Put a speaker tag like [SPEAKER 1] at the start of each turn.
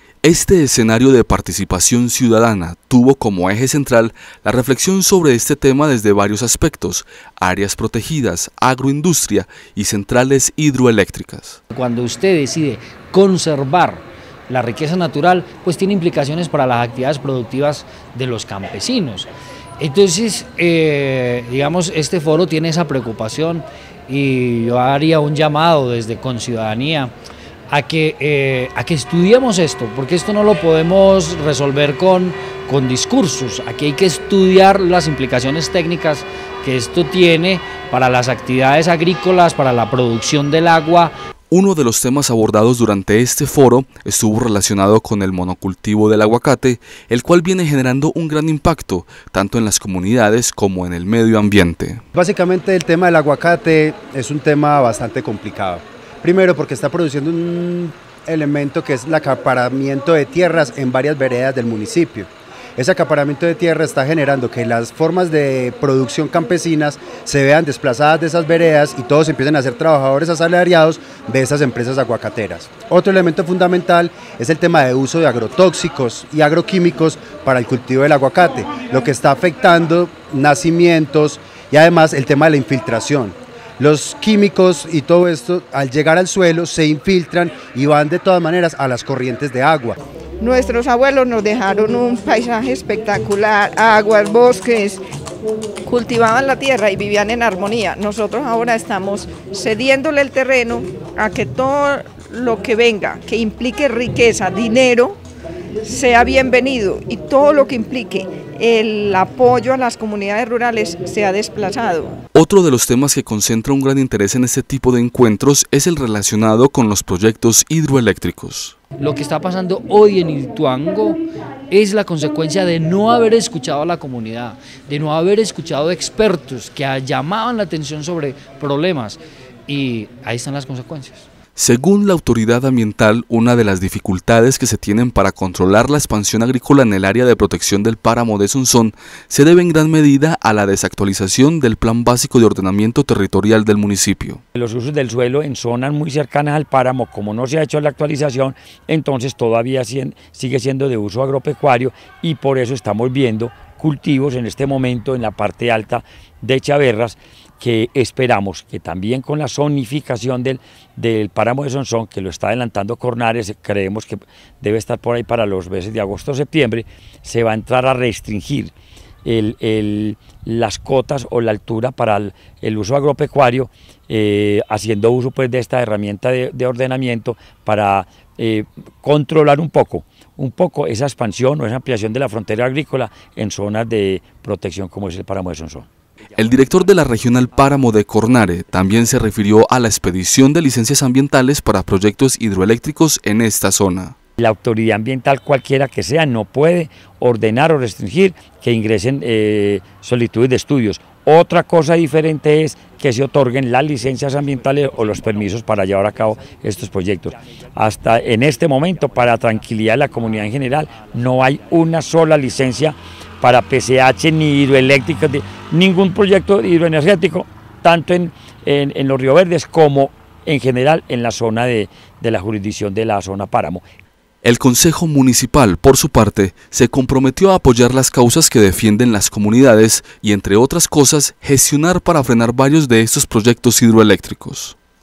[SPEAKER 1] Este escenario de participación ciudadana tuvo como eje central la reflexión sobre este tema desde varios aspectos, áreas protegidas, agroindustria y centrales hidroeléctricas.
[SPEAKER 2] Cuando usted decide conservar la riqueza natural, pues tiene implicaciones para las actividades productivas de los campesinos. Entonces, eh, digamos, este foro tiene esa preocupación y yo haría un llamado desde Conciudadanía a que, eh, a que estudiemos esto, porque esto no lo podemos resolver con, con discursos, aquí hay que estudiar las implicaciones técnicas que esto tiene para las actividades agrícolas, para la producción del agua,
[SPEAKER 1] uno de los temas abordados durante este foro estuvo relacionado con el monocultivo del aguacate, el cual viene generando un gran impacto tanto en las comunidades como en el medio ambiente.
[SPEAKER 3] Básicamente el tema del aguacate es un tema bastante complicado. Primero porque está produciendo un elemento que es el acaparamiento de tierras en varias veredas del municipio ese acaparamiento de tierra está generando que las formas de producción campesinas se vean desplazadas de esas veredas y todos empiecen a ser trabajadores asalariados de esas empresas aguacateras. Otro elemento fundamental es el tema de uso de agrotóxicos y agroquímicos para el cultivo del aguacate, lo que está afectando nacimientos y además el tema de la infiltración. Los químicos y todo esto al llegar al suelo se infiltran y van de todas maneras a las corrientes de agua.
[SPEAKER 4] Nuestros abuelos nos dejaron un paisaje espectacular, aguas, bosques, cultivaban la tierra y vivían en armonía. Nosotros ahora estamos cediéndole el terreno a que todo lo que venga, que implique riqueza, dinero, sea bienvenido y todo lo que implique el apoyo a las comunidades rurales sea desplazado.
[SPEAKER 1] Otro de los temas que concentra un gran interés en este tipo de encuentros es el relacionado con los proyectos hidroeléctricos.
[SPEAKER 2] Lo que está pasando hoy en Ituango es la consecuencia de no haber escuchado a la comunidad, de no haber escuchado expertos que llamaban la atención sobre problemas y ahí están las consecuencias.
[SPEAKER 1] Según la autoridad ambiental, una de las dificultades que se tienen para controlar la expansión agrícola en el área de protección del páramo de Sunzón se debe en gran medida a la desactualización del Plan Básico de Ordenamiento Territorial del municipio.
[SPEAKER 5] Los usos del suelo en zonas muy cercanas al páramo, como no se ha hecho la actualización, entonces todavía sigue siendo de uso agropecuario y por eso estamos viendo cultivos en este momento en la parte alta de Chaverras que esperamos que también con la zonificación del, del páramo de Sonsón, que lo está adelantando Cornares, creemos que debe estar por ahí para los meses de agosto o septiembre, se va a entrar a restringir el, las cotas o la altura para el, uso agropecuario, eh, haciendo uso pues, de esta herramienta de, ordenamiento para eh, controlar un poco, un poco esa expansión o esa ampliación de la frontera agrícola en zonas de protección como es el páramo de Sonsón.
[SPEAKER 1] El director de la Regional Páramo de Cornare también se refirió a la expedición de licencias ambientales para proyectos hidroeléctricos en esta zona.
[SPEAKER 5] La autoridad ambiental, cualquiera que sea, no puede ordenar o restringir que ingresen eh, solicitudes de estudios. Otra cosa diferente es que se otorguen las licencias ambientales o los permisos para llevar a cabo estos proyectos. Hasta en este momento, para tranquilidad de la comunidad en general, no hay una sola licencia para PCH ni hidroeléctricas, ningún proyecto hidroenergético, tanto en, en, los Río Verdes como en general en la zona de, de la jurisdicción de la zona Páramo.
[SPEAKER 1] El Consejo Municipal, por su parte, se comprometió a apoyar las causas que defienden las comunidades y, entre otras cosas, gestionar para frenar varios de estos proyectos hidroeléctricos.